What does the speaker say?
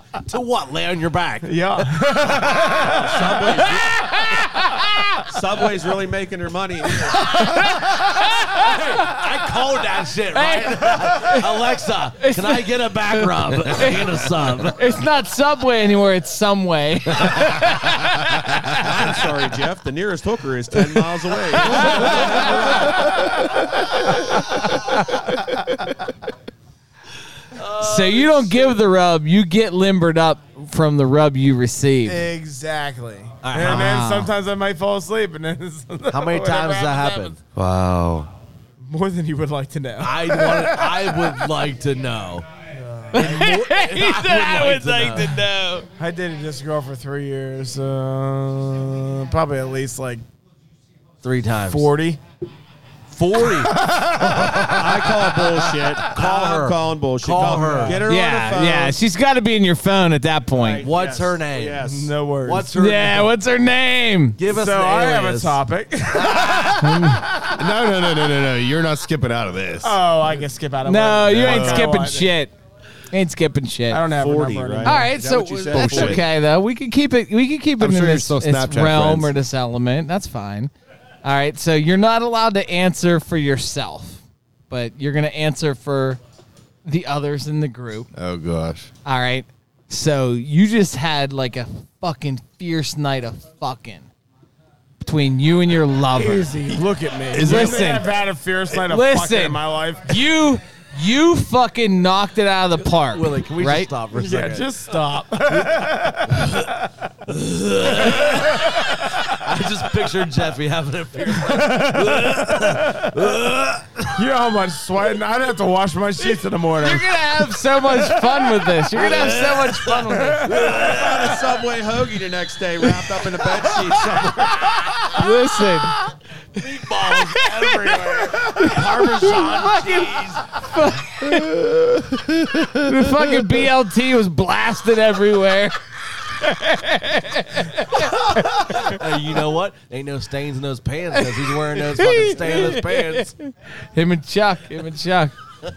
to what? Lay on your back. yeah, Subway's really making her money. I called that shit, right? Alexa, can I get a back rub and a sub? It's not Subway anymore, it's some way. I'm sorry, Jeff. The nearest hooker is ten miles away. Oh, so you don't give the rub, you get limbered up from the rub you receive. Eh, exactly. And then sometimes I might fall asleep, and then it's- Uh-huh. How many times does that happen? happens, happens. Wow. More than you would like to know. I want. I would like to know. he said, I would like to know. I dated this girl for three years, uh, probably at least like Three times. forty. 40. I call bullshit. Call her. I'm calling bullshit. Call her. Get her on the yeah, phone. yeah. She's got to be in your phone at that point. What's Yes. her name? Yes. No worries. What's her Yeah, name? what's her name? Give us so an I have a alias. topic. No, no, no, no, no, no. You're not skipping out of this. oh, I can skip out of No, one. you ain't Okay. skipping I- shit. Ain't skipping shit. I don't have 40, a 40, number. Right? right? All right, Is that so what you said? that's Bullshit. okay though. We can keep it. We can keep it I'm in sure you're this, still this Snapchat realm friends. or this element. That's fine. All right, so you're not allowed to answer for yourself, but you're gonna answer for the others in the group. Oh gosh. All right, so you just had like a fucking fierce night of fucking between you and your lover. Easy. Look at me. Is You listen. think I've had a fierce night of Listen. fucking in my life. You you fucking knocked it out of the park, Willie, can we right? just stop for a Yeah, second? just stop. I just pictured Jeffy having a beer. you know how much sweating? I'd have to wash my sheets in the morning. You're gonna have so much fun with this. You're gonna have so much fun with this. a Subway hoagie the next day wrapped up in a bed sheet somewhere. Listen, Balls everywhere. Parmesan cheese. the fucking BLT was blasted everywhere. Hey, you know what? Ain't no stains in those pants because he's wearing those fucking stainless pants. Him and Chuck, him and Chuck.